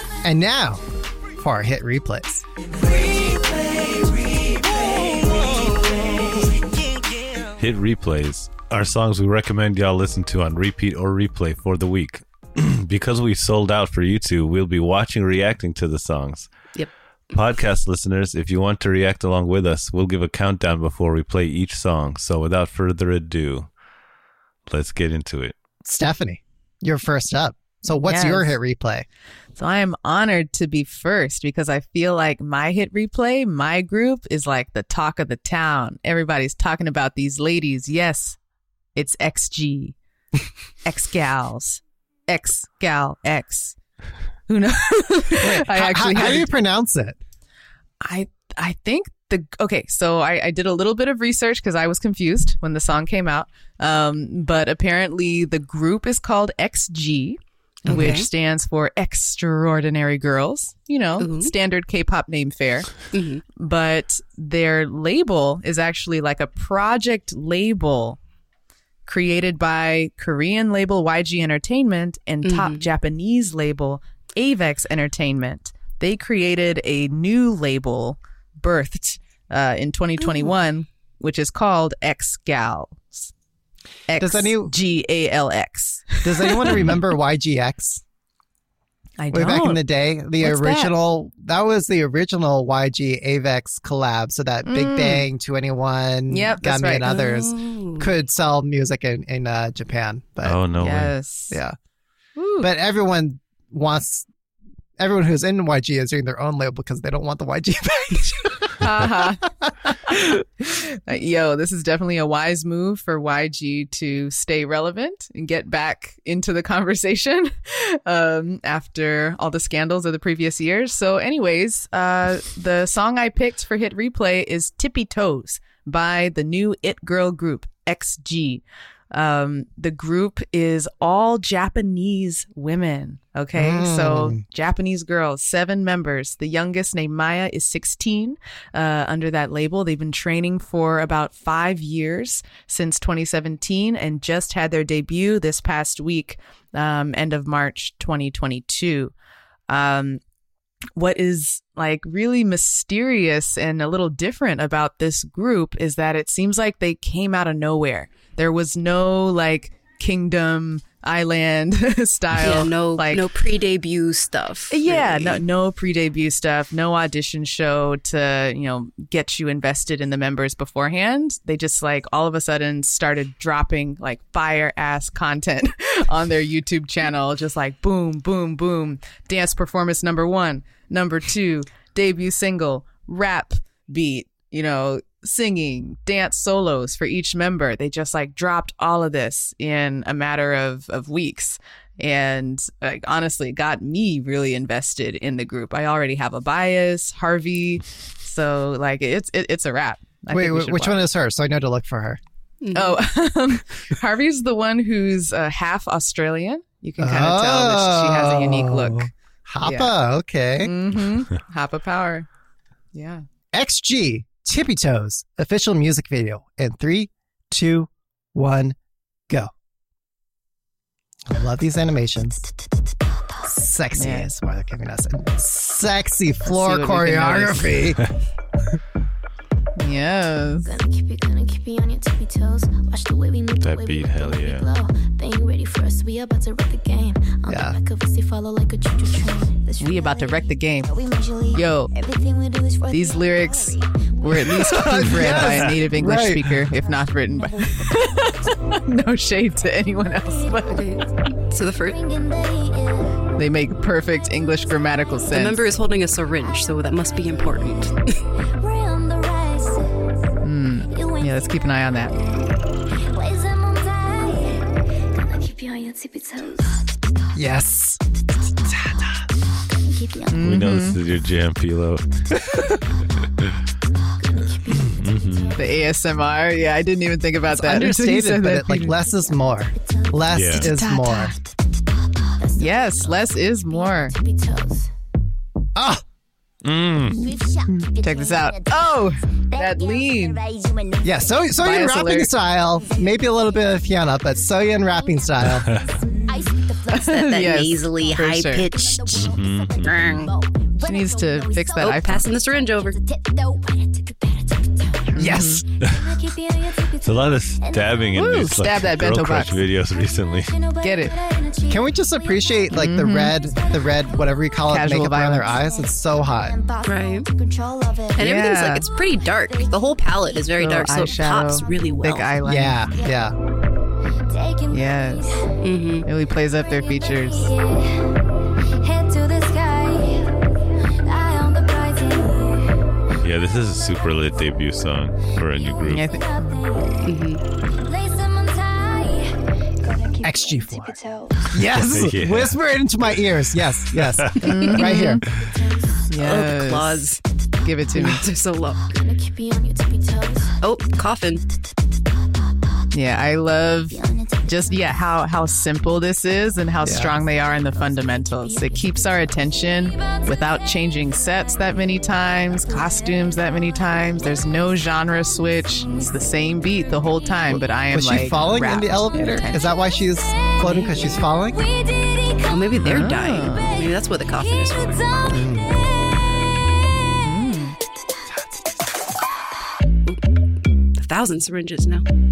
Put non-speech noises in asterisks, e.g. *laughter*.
and now for our hit replays. Hit replays are songs we recommend y'all listen to on repeat or replay for the week. *clears throat* because we sold out for YouTube, we'll be watching reacting to the songs. Yep. Podcast listeners, if you want to react along with us, we'll give a countdown before we play each song. So without further ado, let's get into it. Stephanie, you're first up. So what's Yes. your hit replay? So I am honored to be first because I feel like my hit replay, my group is like the talk of the town. Everybody's talking about these ladies. Yes, it's XG, *laughs* X gals, X gal X. Who knows? *laughs* I How- actually how, had do you pronounce it? I I think the okay, so I, I did a little bit of research because I was confused when the song came out. Um, but apparently the group is called XG, Okay. which stands for Extraordinary Girls. You know, Ooh. standard K-pop name fare. Mhm. But their label is actually like a project label created by Korean label YG Entertainment and top Mhm. Japanese label Avex Entertainment. They created a new label birthed uh, in 2021, which is called X Gals. X Does any- G A L X. Does anyone remember *laughs* YGX? I Way don't. Way back in the day, the What's original that? was the original YG Avex collab. So that Big Mm. Bang, to Anyone, Yep, that's Gummy, and others Oh. could sell music in in uh, Japan. But oh, no way. yes. yeah, Woo. but everyone wants everyone who's in YG is doing their own label because they don't want the YG package. *laughs* Haha. *laughs* Uh, Yo, this is definitely a wise move for YG to stay relevant and get back into the conversation *laughs* um, after all the scandals of the previous years. So, anyways, uh, the song I picked for Hit Replay is Tippy Toes by the new It Girl group, XG. Um, the group is all Japanese women. Okay. So Mm. Japanese girls, seven members. The youngest named Maya is 16 uh, under that label. They've been training for about five years since 2017 and just had their debut this past week, um, end of March 2022. Um, what is like really mysterious and a little different about this group is that it seems like they came out of nowhere. There was no like kingdom island *laughs* style Yeah, no, like no pre-debut stuff. yeah, really. no, no pre-debut stuff, no audition show to you know get you invested in the members beforehand. They just like all of a sudden started dropping like fire ass content *laughs* on their YouTube channel, just like boom, boom, boom. Dance performance number one, number two, debut single, rap beat, you know, singing, dance solos for each member. They just like dropped all of this in a matter of of weeks and like honestly got me really invested in the group. I already have a bias, Harvey, so like it's it, it's a wrap. I Wait, think wait, which watch. one is her? So I know to look for her. Oh, um, *laughs* Harvey's the one who's uh, half Australian. You can kind of tell that she has a unique look. Oh. Hapa, okay. *laughs* hmm Hapa power. Yeah. XG Tippy Toes official music video in three, two, one, go. I love these animations. Sexy Yeah. is why they're giving us sexy floor see what we can notice. choreography. *laughs* Yes. Gonna keep you, gonna keep you on your tippy toes. Watch the way we move, the That way beat, look, hell yeah. glow. They ain't ready for us, we about to wreck the game. On Yeah. the back of us, they follow like a choo-choo train. We about to wreck the game. Yo, Everything we do is for these lyrics were at least *laughs* proofread by a native English right. speaker, if not written by. *laughs* no shade to anyone else, but So the first, Bringing day, yeah. they make perfect English grammatical sense. the member is holding a syringe, so that must be important. *laughs* Mm. Yeah, let's keep an eye on that. Ways I'm on time. Gonna keep you on your tippy toes. yes. Gonna keep you on We know this is your jam, Pilo. gonna keep you on your tippy toes. *laughs* The ASMR. Yeah, I didn't even think about It's that. until understated, but that, it, like less is more. Less Yeah. is more. Yes, less is more. Ah, Mm. Check this out. Oh, that lean. yeah. So Soyeon Bias rapping alert. style, maybe a little bit of Fiona, but Soyeon rapping style. *laughs* *laughs* That, that Yes, nasally, high sure. pitched. She needs to fix that Oh, iPhone. passing the syringe over. *laughs* yes. It's a lot of stabbing in Woo, these stab like, that Girl bento Crush box. videos recently. Get it. Can we just appreciate like the red, the red, whatever you call it, Casual makeup around their eyes? It's so hot. Right. And everything's Yeah. like it's pretty dark. The whole palette is very Little dark, so it pops really well. Big eyeliner. Yeah, yeah. Yes. hmm Really plays up their features. Yeah, this is a super lit debut song for a new group. Yeah, I think- Lace them. XG4. Yes. *laughs* Yeah. Whisper it into my ears. Yes, yes. Mm-hmm. right here. Oh, yes. the claws. Give it to me. They're *laughs* so low. Gonna keep you on your tippy toes. Oh, coffin. Yeah, I love Be on your tippy just yeah how how simple this is and how Yeah. strong they are in the fundamentals. It keeps our attention without changing sets that many times, costumes that many times. There's no genre switch. It's the same beat the whole time, but I am Was she like falling in the elevator? attention. Is that why she's floating? Because she's falling? We did it. Oh, maybe they're Ah. dying. Maybe that's what the coffin is for. A thousand syringes now.